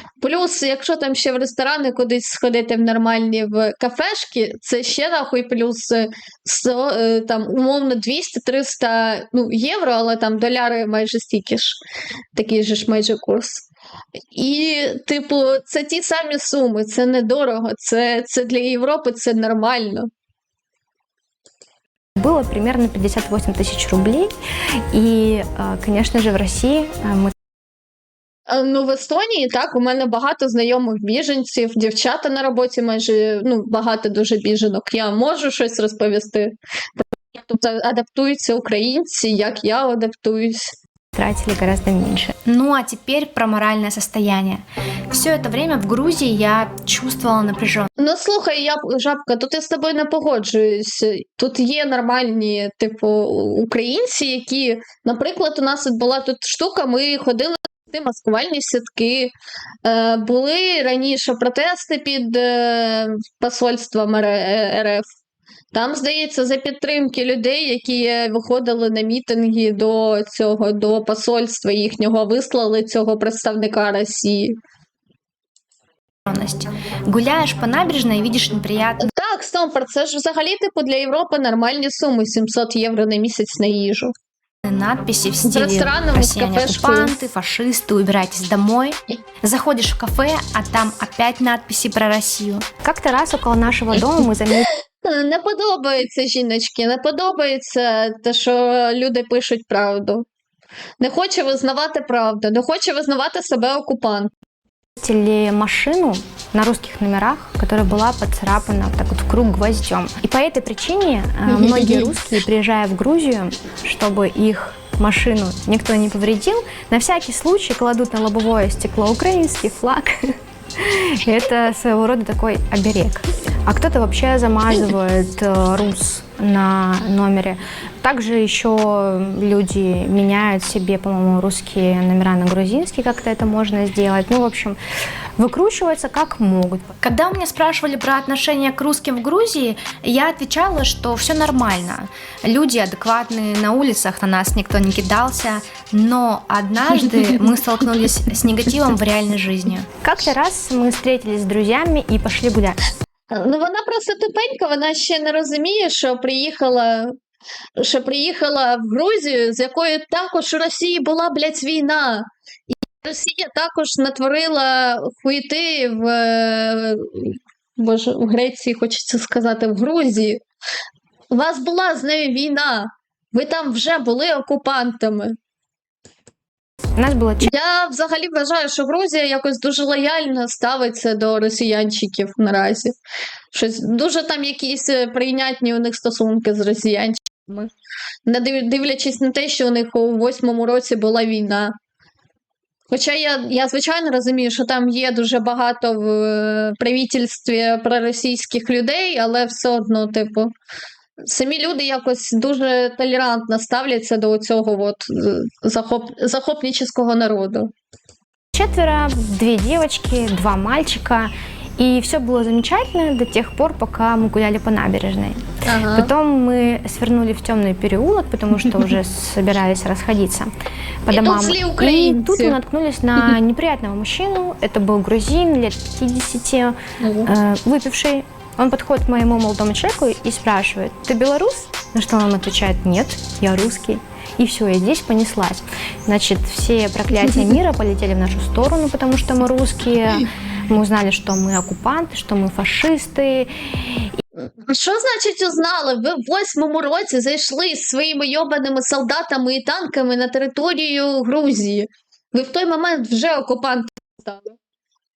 Плюс, якщо там ще в ресторани кудись сходити в нормальні в кафешки, це ще нахуй плюс е, е, там умовно 200-300 ну, євро, але там доляри майже стільки ж, такий же ж майже курс. І, типу, це ті самі суми, це недорого, це, це для Європи це нормально было примерно 58 тысяч рублей. И, конечно же, в России мы Ну, в Естонії так у мене багато знайомих біженців, дівчата на роботі майже ну багато дуже біженок. Я можу щось розповісти. Тобто адаптуються українці, як я адаптуюсь тратили гораздо меньше. Ну а теперь про моральное состояние. Все это время в Грузии я чувствовала напряженность. Ну слухай, я жабка, тут я з тобою не погоджуюсь. Тут є нормальні, типу, українці, які, наприклад, у нас була тут штука, ми ходили Ти маскувальні сітки. Е, були раніше протести під е, посольством е, РФ. Там, здається, за підтримки людей, які е, виходили на мітинги до цього, до посольства їхнього, вислали цього представника Росії. Гуляєш по набережной видиш неприятно. Так, Стомпорт, це ж взагалі типу для Європи нормальні суми 700 євро на місяць на їжу. Надписи в стиле «Россияне оккупанты», «Убирайтесь домой». заходиш в кафе, а там опять надписи про Росію. Как-то раз около нашого дому, ми заметили... Не подобається жіночки, не подобається те, що люди пишуть правду. Не хоче визнавати правду, не хоче визнавати себе окупант. Или машину на русских номерах, которая была поцарапана так вот в круг гвоздем. И по этой причине э, многие русские, приезжая в Грузию, чтобы их машину никто не повредил, на всякий случай кладут на лобовое стекло украинский флаг. Это своего рода такой оберег. А кто-то вообще замазывает э, рус на номере. Также еще люди меняют себе, по-моему, русские номера на грузинские, как-то это можно сделать. Ну, в общем, выкручиваются как могут. Когда у меня спрашивали про отношение к русским в Грузии, я отвечала, что все нормально. Люди адекватные, на улицах на нас никто не кидался. Но однажды мы столкнулись с негативом в реальной жизни. Как-то раз мы встретились с друзьями и пошли гулять. Ну, вона просто тупенька, вона ще не розуміє, що приїхала, що приїхала в Грузію, з якою також у Росії була, блядь, війна. І Росія також натворила хуйти в, боже, в Греції, хочеться сказати, в Грузії. У вас була з нею війна. Ви там вже були окупантами. Нас было Я взагалі вважаю, що Грузія якось дуже лояльно ставиться до росіянчиків наразі. Щось дуже там якісь е, прийнятні у них стосунки з росіянчиками. Не дивлячись на те, що у них у восьмому році була війна. Хоча я, я звичайно розумію, що там є дуже багато в е, правительстві проросійських людей, але все одно, типу, Самі люди якось дуже толерантно ставляться до цього от е, захоп... захопнического народу. Четверо, две девочки, два мальчика. И все было замечательно до тех пор, пока мы гуляли по набережной. Ага. Потом мы свернули в темный переулок, потому что уже собирались расходиться по домам. И тут мы наткнулись на неприятного мужчину. Это был грузин, лет 50, э, выпивший. Он подходит к моему молодому человеку и спрашивает, ты белорус? На что он отвечает, нет, я русский. И все, и здесь понеслась. Значит, все проклятия мира полетели в нашу сторону, потому что мы русские. Мы узнали, что мы оккупанты, что мы фашисты. Що значить узнали? Ви в восьмому році зайшли з своїми йобаними солдатами і танками на територію Грузії. Ви в той момент вже окупанти стали